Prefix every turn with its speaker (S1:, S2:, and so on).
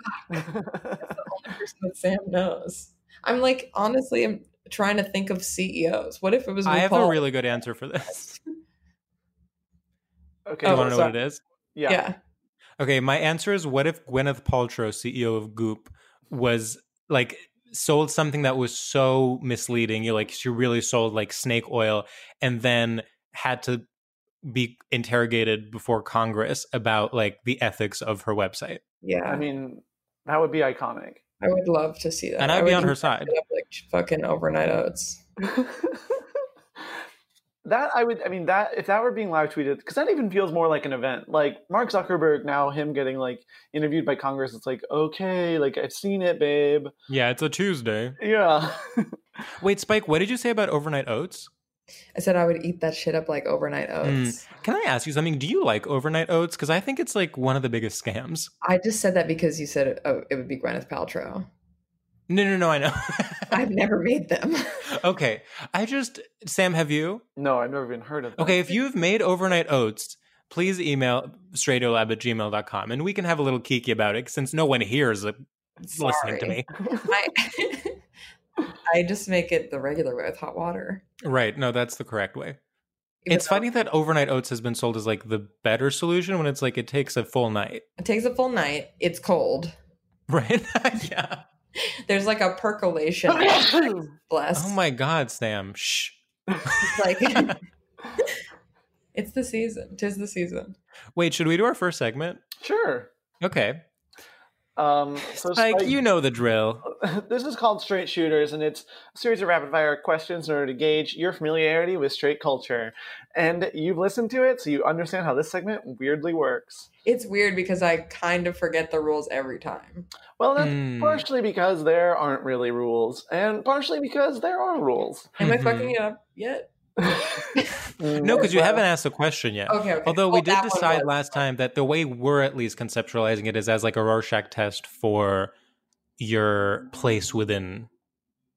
S1: That's the only person that Sam knows. I'm like honestly, I'm trying to think of CEOs. What if it was?
S2: I have a really good answer for this.
S3: okay,
S2: Do you want to know what it is?
S3: yeah.
S1: yeah.
S2: Okay, my answer is what if Gwyneth Paltrow, CEO of Goop, was like sold something that was so misleading. You like she really sold like snake oil and then had to be interrogated before Congress about like the ethics of her website.
S1: Yeah.
S3: I mean, that would be iconic.
S1: I would love to see that.
S2: And I'd
S1: I
S2: be on her side.
S1: Up like fucking overnight oats.
S3: that I would. I mean, that if that were being live tweeted, because that even feels more like an event. Like Mark Zuckerberg now, him getting like interviewed by Congress. It's like okay, like I've seen it, babe.
S2: Yeah, it's a Tuesday.
S3: Yeah.
S2: Wait, Spike, what did you say about overnight oats?
S1: I said I would eat that shit up like overnight
S2: Mm.
S1: oats.
S2: Can I ask you something? Do you like overnight oats? Because I think it's like one of the biggest scams.
S1: I just said that because you said it, oh, it would be Gwyneth Paltrow.
S2: No, no, no, I know.
S1: I've never made them.
S2: okay. I just, Sam, have you?
S3: no, I've never even heard of that.
S2: Okay, if you've made overnight oats, please email stradiolab at gmail.com and we can have a little kiki about it since no one here is uh, listening to me.
S1: I, I just make it the regular way with hot water.
S2: Right. No, that's the correct way.
S1: Even
S2: it's
S1: though
S2: funny that overnight oats has been sold as like the better solution when it's like it takes a full night.
S1: It takes a full night. It's cold.
S2: Right? yeah.
S1: There's like a percolation. Bless.
S2: Oh my God, Sam. Shh.
S1: It's like it's the season. Tis the season.
S2: Wait, should we do our first segment?
S3: Sure.
S2: Okay.
S3: Um, so
S2: Spike,
S3: Spike-
S2: you know the drill.
S3: this is called Straight Shooters, and it's a series of rapid fire questions in order to gauge your familiarity with straight culture. And you've listened to it, so you understand how this segment weirdly works.
S1: It's weird because I kind of forget the rules every time.
S3: Well, that's
S2: Hmm.
S3: partially because there aren't really rules, and partially because there are rules.
S1: Am I fucking it up yet?
S2: No, because you haven't asked a question yet.
S1: Okay, okay.
S2: Although we
S1: Oh,
S2: did decide last time that the way we're at least conceptualizing it is as like a Rorschach test for your place within